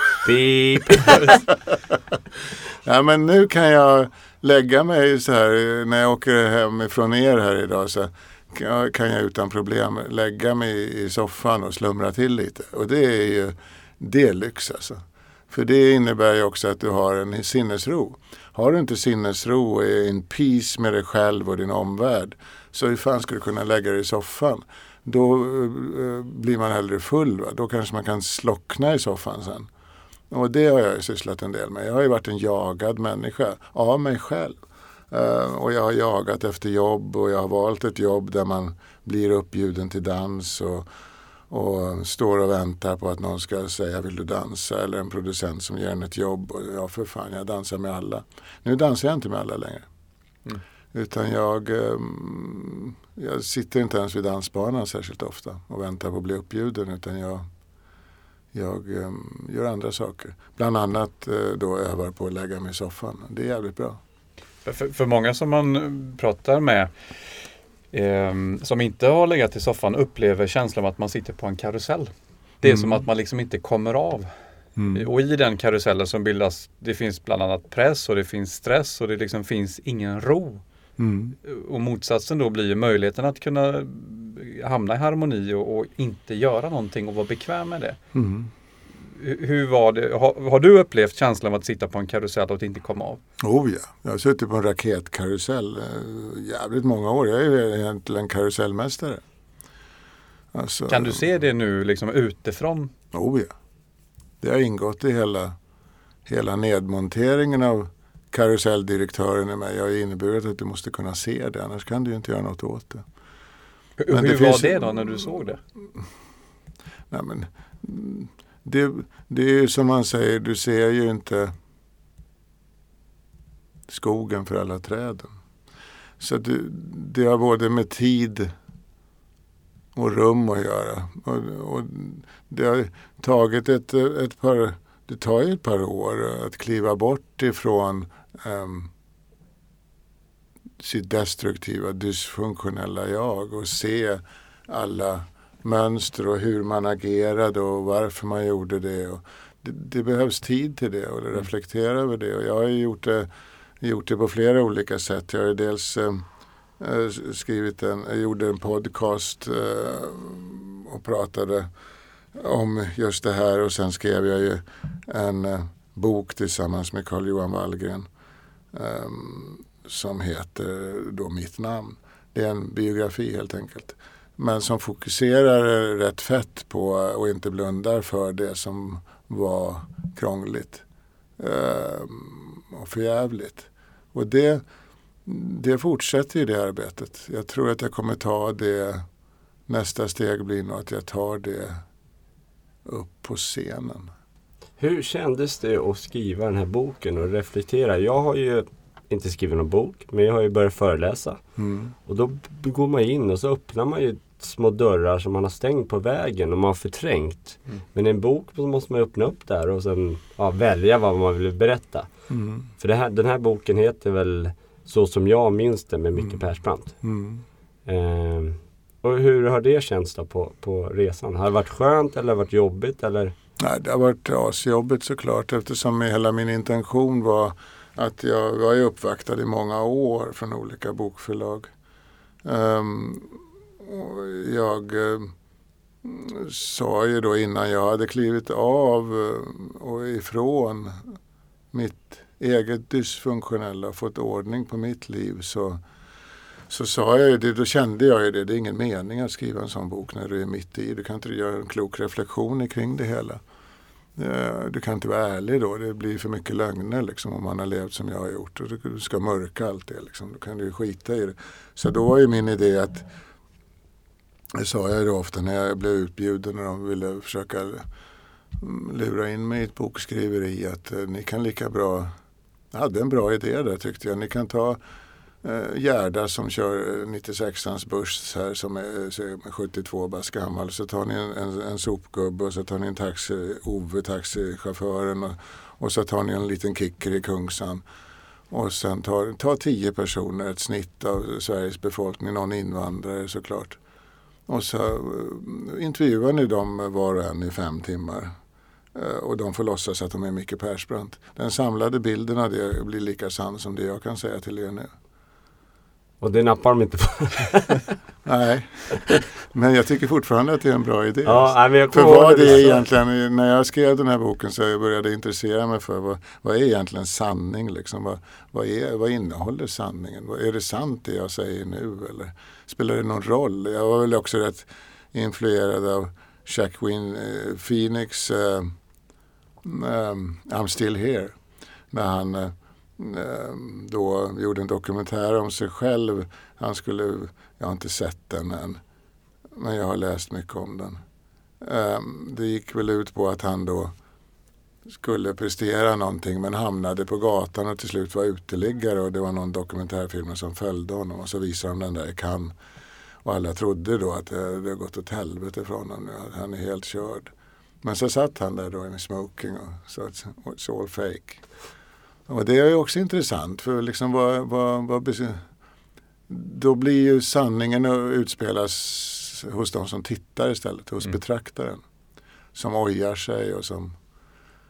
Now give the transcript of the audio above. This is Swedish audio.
Beep. Ja, men nu kan jag lägga mig så här när jag åker hem ifrån er här idag så kan jag, kan jag utan problem lägga mig i soffan och slumra till lite. Och det är ju det är lyx alltså. För det innebär ju också att du har en sinnesro. Har du inte sinnesro och är in peace med dig själv och din omvärld så hur fan ska du kunna lägga dig i soffan? Då eh, eh, blir man hellre full. Va? Då kanske man kan slockna i soffan sen. Och det har jag ju sysslat en del med. Jag har ju varit en jagad människa av mig själv. Eh, och jag har jagat efter jobb och jag har valt ett jobb där man blir uppbjuden till dans och, och står och väntar på att någon ska säga vill du dansa eller en producent som ger en ett jobb. Och ja för fan, jag dansar med alla. Nu dansar jag inte med alla längre. Utan jag, ehm, jag sitter inte ens vid dansbanan särskilt ofta och väntar på att bli uppbjuden utan jag jag ehm, gör andra saker. Bland annat eh, då övar på att lägga mig i soffan. Det är jävligt bra. För, för många som man pratar med ehm, som inte har legat i soffan upplever känslan av att man sitter på en karusell. Det är Mm. som att man liksom inte kommer av. Och i den karusellen som bildas, det finns bland annat press och det finns stress och det liksom finns ingen ro. Mm. Och motsatsen då blir ju möjligheten att kunna hamna i harmoni och, och inte göra någonting och vara bekväm med det. Mm. Hur hur var det? Har, har du upplevt känslan av att sitta på en karusell och att inte komma av? Oh ja, jag har suttit på en raketkarusell eh, jävligt många år. Jag är ju egentligen karusellmästare. Alltså, Kan du se det nu liksom utifrån? Oh ja. Det har ingått i hela, hela nedmonteringen av karuselldirektören i mig. Jag har inneburit att du måste kunna se det, annars kan du inte göra något åt det. Hur, Men det hur var finns- det då när du såg det? Nej, men, det, det är ju som man säger, du ser ju inte skogen för alla träden. Så det, det har både med tid och rum att göra. Och, och det har tagit ett, ett par, det tar ju ett par år att kliva bort ifrån um, sitt destruktiva, dysfunktionella jag och se alla mönster och hur man agerade och varför man gjorde det. Och det, det behövs tid till det och reflektera över det. Och jag har gjort det, gjort det på flera olika sätt. Jag har dels eh, eh, skrivit en, jag gjorde en podcast eh, och pratade om just det här och sen skrev jag ju en eh, bok tillsammans med Carl Johan Wallgren eh, som heter då Mitt namn. Det är en biografi helt enkelt. Men som fokuserar rätt fett på och inte blundar för det som var krångligt eh, och förjävligt. Och det, det fortsätter ju det arbetet. Jag tror att jag kommer ta det nästa steg blir nog att jag tar det upp på scenen. Hur kändes det att skriva den här boken och reflektera? Jag har ju inte skrivit någon bok, men jag har ju börjat föreläsa. Mm. Och då går man in och så öppnar man ju små dörrar som man har stängt på vägen och man har förträngt. Mm. Men i en bok så måste man öppna upp där och sen ja, välja vad man vill berätta. Mm. För här, den här boken heter väl Så som jag minns det med Micke Mm. Persbrandt. Ehm, och hur har det känts då på, på resan? Har det varit skönt eller varit jobbigt? Eller? Nej, det har varit asjobbigt såklart eftersom hela min intention var att jag var ju uppvaktad i många år från olika bokförlag. Um, jag uh, sa ju då innan jag hade klivit av eh, och ifrån mitt eget dysfunktionella och fått ordning på mitt liv så, så sa jag ju det, då kände jag ju det, det är ingen mening att skriva en sån bok när du är mitt i. Du kan inte göra en klok reflektion kring det hela. Eh, du kan inte vara ärlig då. Det blir för mycket lögner liksom, om man har levt som jag har gjort. Och du ska mörka allt det. Liksom. Då kan du ju skita i det. Så då var ju min idé att, det sa jag ju då ofta när jag blev utbjuden och de ville försöka mm, lura in mig i ett bokskriveri att eh, ni kan lika bra, jag hade en bra idé där tyckte jag. Ni kan ta eh, Gerda som kör 96ans buss här som är är 72 bast gammal. Så tar ni en, en, en sopgubbe och så tar ni en taxi, Ove, taxichauffören och, och så tar ni en liten kicker i Kungsan. Och sen tar, ta tio personer, ett snitt av Sveriges befolkning, någon invandrare såklart. Och så eh, intervjuar ni dem var och en i fem timmar. Eh, och de får låtsas att de är Micke Persbrandt. Den samlade bilden av det blir lika sann som det jag kan säga till er nu. Och det nappar de inte på. Nej, men jag tycker fortfarande att det är en bra idé. ja, nej, För vad det är egentligen, när jag skrev den här boken så jag började intressera mig för vad, vad är egentligen sanning? Liksom? Vad, vad, är, vad innehåller sanningen? Vad, är det sant det jag säger nu? Eller spelar det någon roll? Jag var väl också rätt influerad av Jacqueline eh, Phoenix eh, eh, I'm still here. När han eh, Ehm, då gjorde en dokumentär om sig själv. Han skulle, jag har inte sett den än, men jag har läst mycket om den. Ehm, det gick väl ut på att han då skulle prestera någonting men hamnade på gatan och till slut var uteliggare och det var någon dokumentärfilm som följde honom och så visade de den där i Cannes. Och alla trodde då att eh, det det gått åt helvete från honom nu, att han är helt körd. Men så satt han där då i smoking och sa att it's all fake. Och det är också intressant för liksom vad, vad, vad då blir ju sanningen att utspelas hos de som tittar istället, hos Mm. betraktaren. Som ojar sig och som,